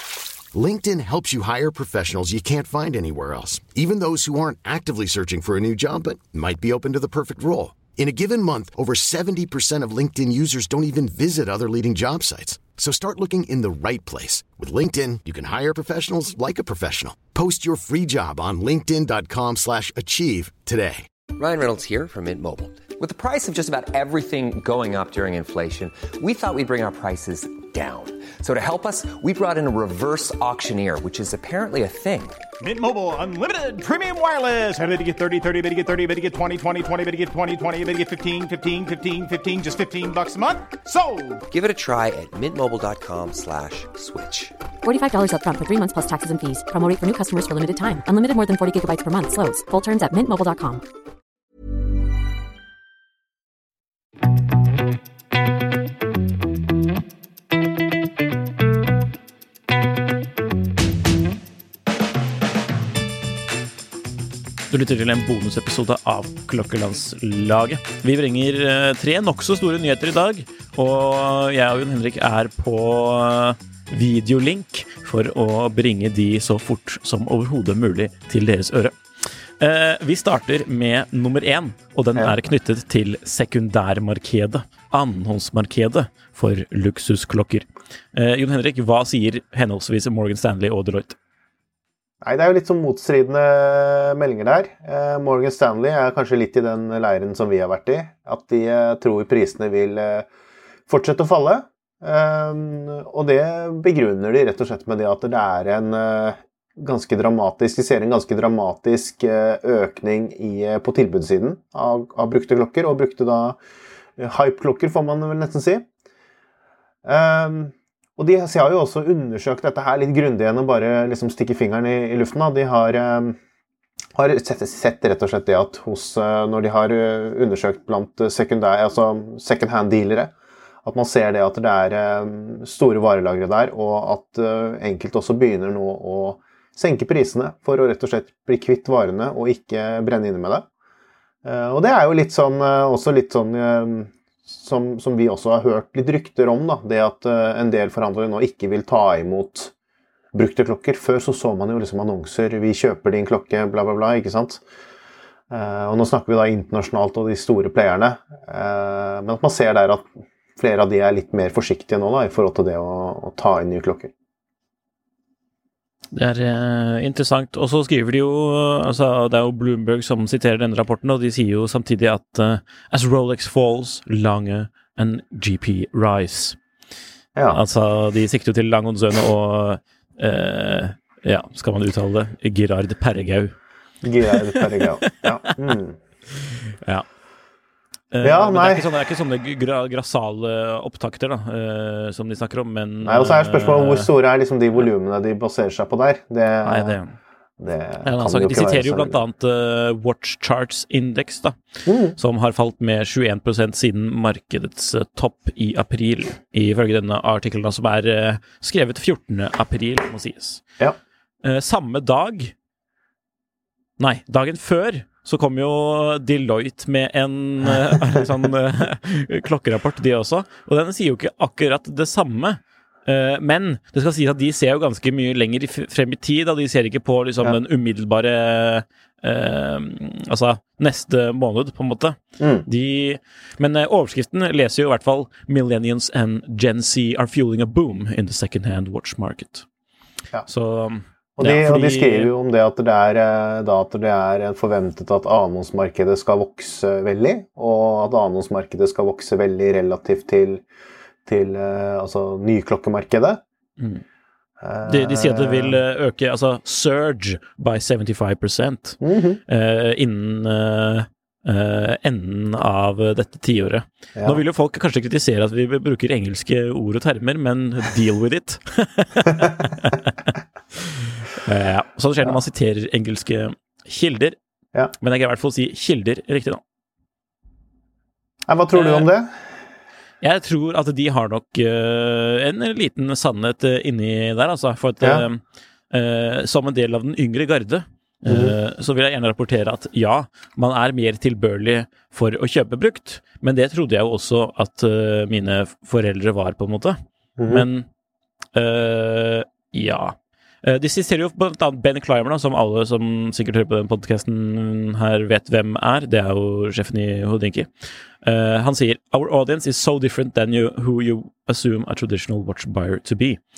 LinkedIn helps you hire professionals you can't find anywhere else, even those who aren't actively searching for a new job but might be open to the perfect role. In a given month, over 70% of LinkedIn users don't even visit other leading job sites. So start looking in the right place. With LinkedIn, you can hire professionals like a professional. Post your free job on linkedin.com slash achieve today. Ryan Reynolds here from Mint Mobile. With the price of just about everything going up during inflation, we thought we'd bring our prices down. So to help us, we brought in a reverse auctioneer, which is apparently a thing. Mint Mobile unlimited premium wireless. Ready to get 30, 30, bit to get 30, bit to get 20, 20, 20, bit to get 20, 20, bit to get 15, 15, 15, 15 just 15 bucks a month. So, Give it a try at mintmobile.com slash switch. $45 upfront for three months plus taxes and fees. Promo rate for new customers for limited time. Unlimited more than 40 gigabytes per month. Slows. Full terms at mintmobile.com. Du lytter til en bonusepisode av Klokkelandslaget. Vi bringer eh, tre nokså store nyheter i dag, og jeg og Jon Henrik er på eh, videolink for å bringe de så fort som overhodet mulig til deres øre. Eh, Vi starter med nummer én, og den er knyttet til sekundærmarkedet. Annenhåndsmarkedet for luksusklokker. Eh, Jon Henrik, hva sier henholdsvis Morgan Stanley og Deloitte? Nei, Det er jo litt sånn motstridende meldinger der. Eh, Morgan Stanley er kanskje litt i den leiren som vi har vært i. At de eh, tror prisene vil eh, fortsette å falle. Eh, og det begrunner de rett og slett med det at det er en eh, ganske dramatisk De ser en ganske dramatisk eh, økning i, eh, på tilbudssiden av, av brukte klokker. Og brukte da eh, hype-klokker, får man vel nesten si. Um, og de har jo også undersøkt dette her litt grundig å bare liksom stikke fingeren i, i luften. Da. De har, um, har sett, sett rett og slett det at hos, når de har undersøkt blant altså second hand-dealere, at man ser det at det er eh, store varelagre der, og at enkelte også begynner nå å senke prisene for å rett og slett bli kvitt varene og ikke brenne inne med det. Eh, og det er jo litt sånn, eh, også litt sånn eh, som, som vi også har hørt litt rykter om, da, det at en del forhandlere nå ikke vil ta imot brukte klokker. Før så så man jo liksom annonser 'Vi kjøper din klokke', bla, bla, bla. ikke sant? Og nå snakker vi da internasjonalt og de store playerne. Men at man ser der at flere av de er litt mer forsiktige nå da, i forhold til det å, å ta inn nye klokker. Det er uh, interessant. Og så skriver de jo altså Det er jo Bloomberg som siterer denne rapporten, og de sier jo samtidig at uh, As Rolex falls, Lange and GP rise. Ja. Altså, de sikter jo til Langonsøne og uh, Ja, skal man uttale det? Girard Perregau. Gerard Perregau. Ja. Mm. Ja. Eh, Ja, men det er sånne, det er ikke sånne gra grassale opptakter da, uh, som de snakker om, men Nei, og så er spørsmålet eh, hvor store er liksom de volumene de baserer seg på der. Det, Nei, det det Ja, altså, de siterer jo bl.a. uh, Watch Charts Index, da, Mm. som har falt med 21 siden markedets uh, topp i april, ifølge denne artikkelen, som er uh, skrevet 14. april, må sies. Ja. Samme dag Nei, dagen før så kom jo Deloitte med en eh, sånn eh, klokkerapport, de også, og den sier jo ikke akkurat det samme. Eh, men det skal sies at de ser jo ganske mye lenger frem i tid, da de ser ikke på liksom Ja. den umiddelbare eh, Altså neste måned, på en måte. Mm. De, men overskriften leser jo i hvert fall 'Millennials and Gen Z are fueling a boom in the second hand watch market'. Ja. Så Og de, ja, og de skriver jo om det at det er, eh, da at det er forventet at annonsmarkedet skal vokse veldig, og at annonsmarkedet skal vokse veldig relativt til, til eh, altså nyklokkemarkedet. Mm. de, de sier at det vil eh, øke, altså surge by 75 mm -hmm. uh, innen uh, uh, enden av dette tiåret. Ja. Nå vil jo folk kanskje kritisere at vi bruker engelske ord og termer, men deal with it. Eh, ja, sånn skjer når man siterer engelske kilder. Ja. Men jeg kan i hvert fall si kilder riktig. Nei, hva tror du om det? Jeg tror at de har nok eh, en liten sannhet eh, inni der, altså. For at Ja. eh, eh, som en del av den yngre garde, eh, så vil jeg gjerne rapportere at ja, man er mer tilbørlig for å kjøpe brukt, men det trodde jeg jo også at eh, mine foreldre var, på en måte. Mhm. Men eh, ja. Eh, De siterer jo annet Ben Clymer, da, som alle som sikkert hører på den podkasten her, vet hvem er. Det er jo sjefen i Houdinki. Eh, han sier Our audience is so different than you, who you assume a traditional watch buyer to be.